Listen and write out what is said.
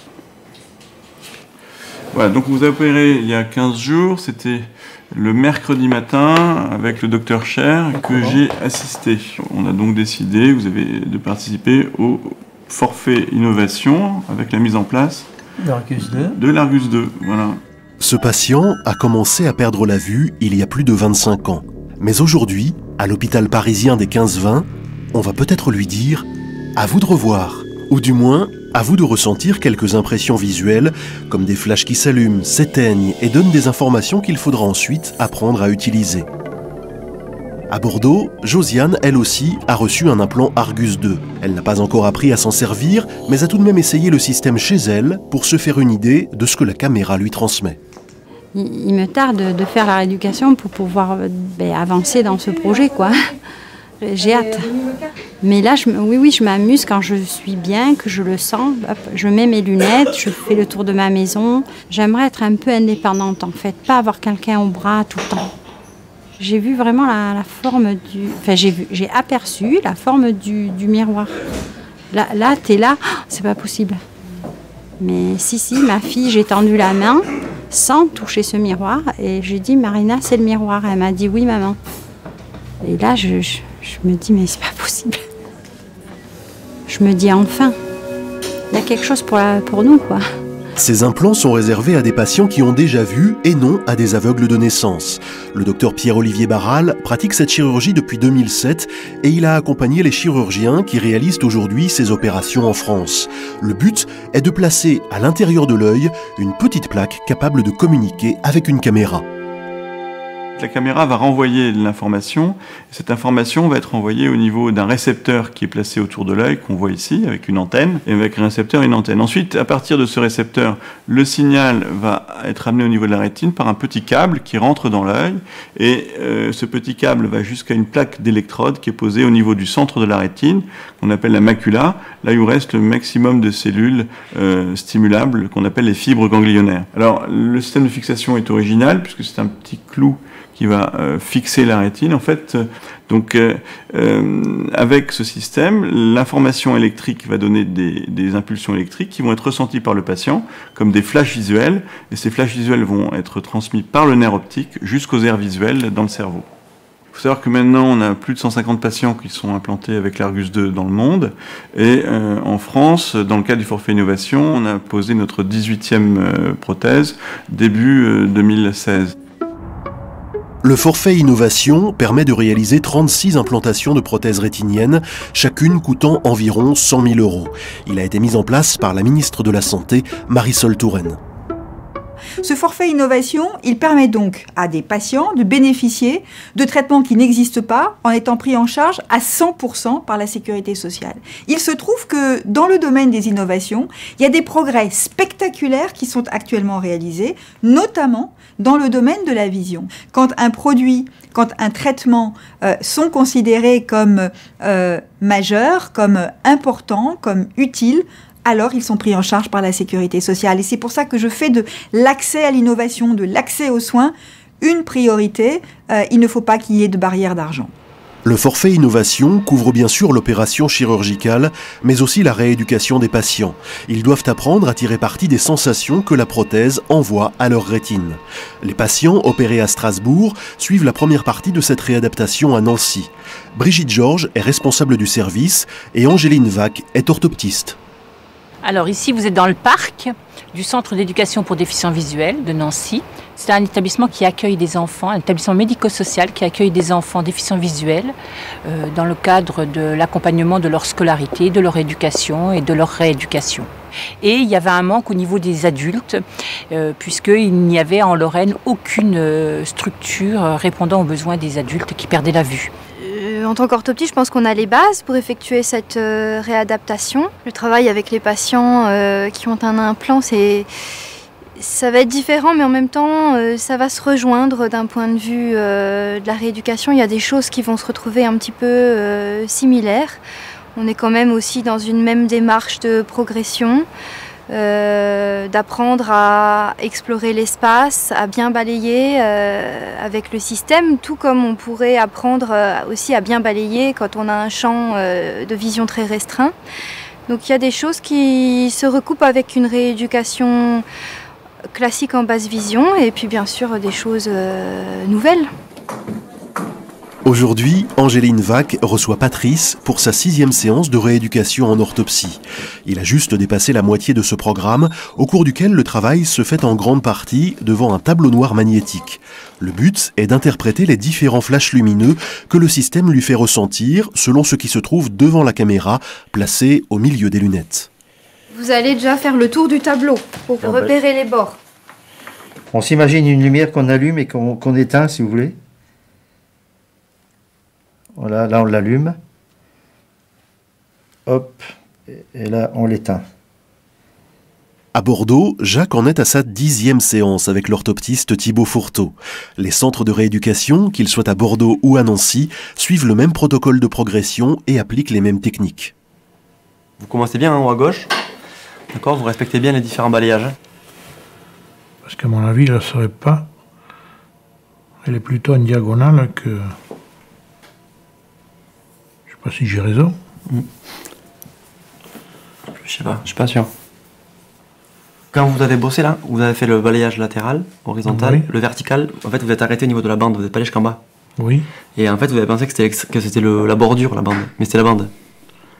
Voilà, donc vous avez opéré il y a 15 jours, c'était le mercredi matin avec le docteur Cher que j'ai assisté. On a donc décidé, vous avez de participer au forfait innovation avec la mise en place de l'Argus 2. Voilà. Ce patient a commencé à perdre la vue il y a plus de 25 ans. Mais aujourd'hui, à l'hôpital parisien des 15-20, on va peut-être lui dire à vous de revoir, ou du moins à vous de ressentir quelques impressions visuelles, comme des flashs qui s'allument, s'éteignent et donnent des informations qu'il faudra ensuite apprendre à utiliser. À Bordeaux, Josiane, elle aussi, a reçu un implant Argus 2. Elle n'a pas encore appris à s'en servir, mais a tout de même essayé le système chez elle pour se faire une idée de ce que la caméra lui transmet il me tarde de faire la rééducation pour pouvoir ben, avancer dans ce projet, quoi. J'ai hâte. Mais là, je, oui, oui, je m'amuse quand je suis bien, que je le sens. je mets mes lunettes, je fais le tour de ma maison. J'aimerais être un peu indépendante, en fait, pas avoir quelqu'un au bras tout le temps. J'ai vu vraiment la, forme du... Enfin, j'ai, vu, j'ai aperçu la forme du, miroir. Là, là tu es là, c'est pas possible. Mais si, si, ma fille, j'ai tendu la main, sans toucher ce miroir. Et j'ai dit, Marina, c'est le miroir. Elle m'a dit, oui, maman. Et là, je, me dis, mais c'est pas possible. Je me dis, enfin, il y a quelque chose pour, pour nous, quoi. Ces implants sont réservés à des patients qui ont déjà vu et non à des aveugles de naissance. Le docteur Pierre-Olivier Barral pratique cette chirurgie depuis 2007 et il a accompagné les chirurgiens qui réalisent aujourd'hui ces opérations en France. Le but est de placer à l'intérieur de l'œil une petite plaque capable de communiquer avec une caméra la caméra va renvoyer l'information. Cette information va être envoyée au niveau d'un récepteur qui est placé autour de l'œil, qu'on voit ici, avec une antenne, et avec un récepteur et une antenne. Ensuite, à partir de ce récepteur, le signal va être amené au niveau de la rétine par un petit câble qui rentre dans l'œil, et euh, ce petit câble va jusqu'à une plaque d'électrode qui est posée au niveau du centre de la rétine, qu'on appelle la macula, là où reste le maximum de cellules euh, stimulables, qu'on appelle les fibres ganglionnaires. Alors, le système de fixation est original, puisque c'est un petit clou qui va euh, fixer la rétine. En fait, euh, donc euh, avec ce système, l'information électrique va donner des, des, impulsions électriques qui vont être ressenties par le patient comme des flashs visuels, et ces flashs visuels vont être transmis par le nerf optique jusqu'aux aires visuelles dans le cerveau. Il faut savoir que maintenant, on a plus de 150 patients qui sont implantés avec l'Argus 2 dans le monde. Et en France, dans le cadre du forfait innovation, on a posé notre 18e prothèse début 2016. Le forfait innovation permet de réaliser 36 implantations de prothèses rétiniennes, chacune coûtant environ 100 000 euros. Il a été mis en place par la ministre de la Santé, Marisol Touraine. Ce forfait innovation, il permet donc à des patients de bénéficier de traitements qui n'existent pas en étant pris en charge à 100% par la sécurité sociale. Il se trouve que dans le domaine des innovations, il y a des progrès spectaculaires qui sont actuellement réalisés, notamment dans le domaine de la vision. Quand un produit, quand un traitement euh, sont considérés comme euh, majeurs, comme importants, comme utiles, alors ils sont pris en charge par la sécurité sociale. Et c'est pour ça que je fais de l'accès à l'innovation, de l'accès aux soins, une priorité. Euh, il ne faut pas qu'il y ait de barrière d'argent. Le forfait innovation couvre bien sûr l'opération chirurgicale, mais aussi la rééducation des patients. Ils doivent apprendre à tirer parti des sensations que la prothèse envoie à leur rétine. Les patients opérés à Strasbourg suivent la première partie de cette réadaptation à Nancy. Brigitte Georges est responsable du service et Angéline Vac est orthoptiste. Alors ici, vous êtes dans le parc du Centre d'éducation pour déficients visuels de Nancy. C'est un établissement qui accueille des enfants, un établissement médico-social qui accueille des enfants déficients visuels euh, dans le cadre de l'accompagnement de leur scolarité, de leur éducation et de leur rééducation. Et il y avait un manque au niveau des adultes, euh, puisqu'il n'y avait en Lorraine aucune euh, structure répondant aux besoins des adultes qui perdaient la vue. Euh, en tant qu'orthoptie, je pense qu'on a les bases pour effectuer cette euh, réadaptation. Le travail avec les patients euh, qui ont un implant, c'est ça va être différent, mais en même temps, ça va se rejoindre d'un point de vue de la rééducation. Il y a des choses qui vont se retrouver un petit peu similaires. On est quand même aussi dans une même démarche de progression. Euh, d'apprendre à explorer l'espace, à bien balayer euh, avec le système, tout comme on pourrait apprendre euh, aussi à bien balayer quand on a un champ de vision très restreint. Donc il y a des choses qui se recoupent avec une rééducation classique en basse vision et puis bien sûr des choses nouvelles. Aujourd'hui, Angéline Vac reçoit Patrice pour sa sixième séance de rééducation en orthopsie. Il a juste dépassé la moitié de ce programme, au cours duquel le travail se fait en grande partie devant un tableau noir magnétique. Le but est d'interpréter les différents flashs lumineux que le système lui fait ressentir selon ce qui se trouve devant la caméra, placée au milieu des lunettes. Vous allez déjà faire le tour du tableau pour ah, repérer les bords. On s'imagine une lumière qu'on allume et qu'on éteint, si vous voulez. Voilà, là on l'allume. Hop, et là on l'éteint. À Bordeaux, Jacques en est à sa dixième séance avec l'orthoptiste Thibaut Fourteau. Les centres de rééducation, qu'ils soient à Bordeaux ou à Nancy, suivent le même protocole de progression et appliquent les mêmes techniques. Vous commencez bien en haut à gauche, d'accord Vous respectez bien les différents balayages. Parce qu'à mon avis, elle ne serait pas. Elle est plutôt en diagonale que pas si j'ai raison. Je sais pas, je suis pas sûr. Quand vous avez bossé là, vous avez fait le balayage latéral, horizontal, le vertical, en fait vous êtes arrêté au niveau de la bande, vous n'êtes pas allé jusqu'en bas. Oui. Et en fait vous avez pensé que c'était la bordure, la bande, mais c'était la bande.